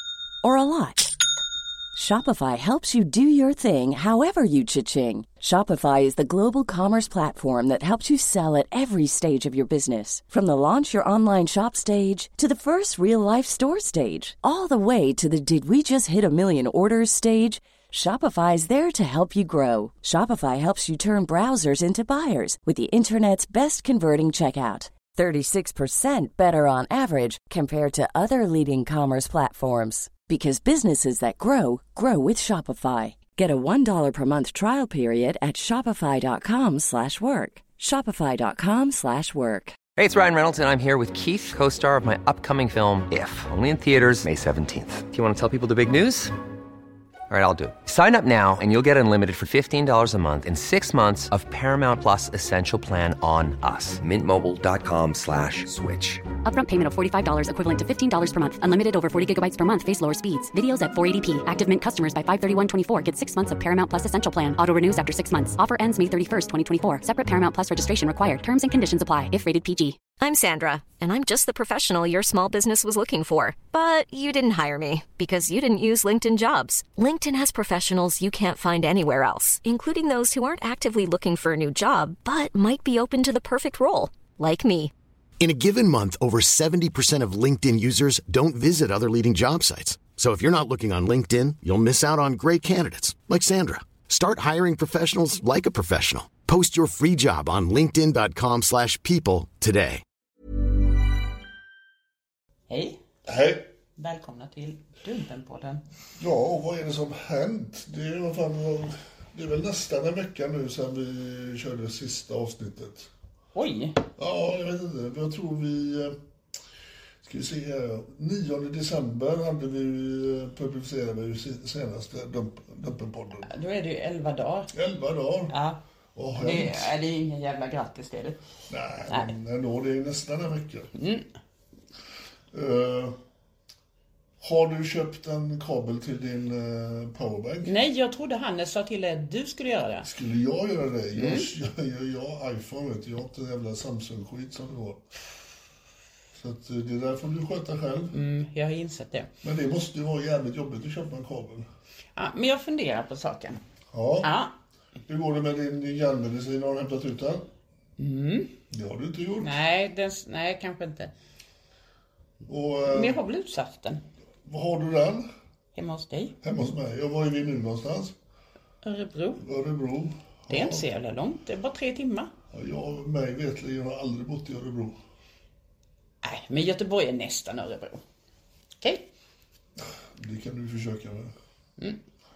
or a lot? Shopify helps you do your thing however you cha-ching. Shopify is the global commerce platform that helps you sell at every stage of your business. From the launch your online shop stage to the first real life store stage, all the way to the did we just hit a million orders stage. Shopify is there to help you grow. Shopify helps you turn browsers into buyers with the internet's best converting checkout. 36% better on average compared to other leading commerce platforms because businesses that grow grow with Shopify. Get a $1 per month trial period at shopify.com/work. shopify.com/work. Hey, it's Ryan Reynolds, and I'm here with Keith, co-star of my upcoming film, If, only in theaters May 17th. Do you want to tell people the big news? All right, I'll do it. Sign up now and you'll get unlimited for $15 a month in six months of Paramount Plus Essential Plan on us. Mintmobile.com slash switch. Upfront payment of $45 equivalent to $15 per month. Unlimited over 40 gigabytes per month. Face lower speeds. Videos at 480p. Active Mint customers by 531.24 get six months of Paramount Plus Essential Plan. Auto renews after six months. Offer ends May 31st, 2024. Separate Paramount Plus registration required. Terms and conditions apply if rated PG. I'm Sandra, and I'm just the professional your small business was looking for. But you didn't hire me because you didn't use LinkedIn jobs. LinkedIn has professionals you can't find anywhere else, including those who aren't actively looking for a new job but might be open to the perfect role, like me. In a given month, over 70% of LinkedIn users don't visit other leading job sites. So if you're not looking on LinkedIn, you'll miss out on great candidates like Sandra. Start hiring professionals like a professional. Post your free job on linkedin.com/people slash people today. Hej! Hej. Välkomna till Dumpenpodden. Ja, och vad är det som hänt? Det är, vad fan, vad- det är väl nästan en vecka nu sedan vi körde sista avsnittet. Oj! Ja, jag vet inte. Jag tror vi... eh, Ska vi se här. 9 december hade vi eh, publicerade vi ju se- senaste dump, Dumpenpodden. Då är det ju 11 dagar. 11 dagar. Ja. Vad har Det hänt? är, det är ingen jävla grattis det är det. Nej, Nej. Mm. men ändå. Det är nästan en vecka. Eh, har du köpt en kabel till din eh, powerbank? Nej, jag trodde Hannes sa till dig att du skulle göra det. Skulle jag göra det? Jag, Mm. jag, jag, jag har iPhone, vet du. Jag har inte en jävla Samsung-skit som du har. Så att eh, det där får du sköta själv. Mm, jag har insett det. Men det måste ju vara jävligt jobbigt att köpa en kabel. Ja, men jag funderar på saken. Ja. Ja, Hur går det med din hjärnmedicin? Har du hämtat ut den? Det har du inte gjort. Mm. nej, den, nej, kanske inte. Och eh, Men jag har blutsaften vad har du den? hemma hos dig. Hemma hos mig. Och var är vi nu någonstans? Örebro. Örebro. Det är inte så jävla långt. Det är bara tre timmar. Ja, jag mig vetligen har aldrig bott i Örebro. Nej, men Göteborg är nästan Örebro. Okej? Det kan du försöka med.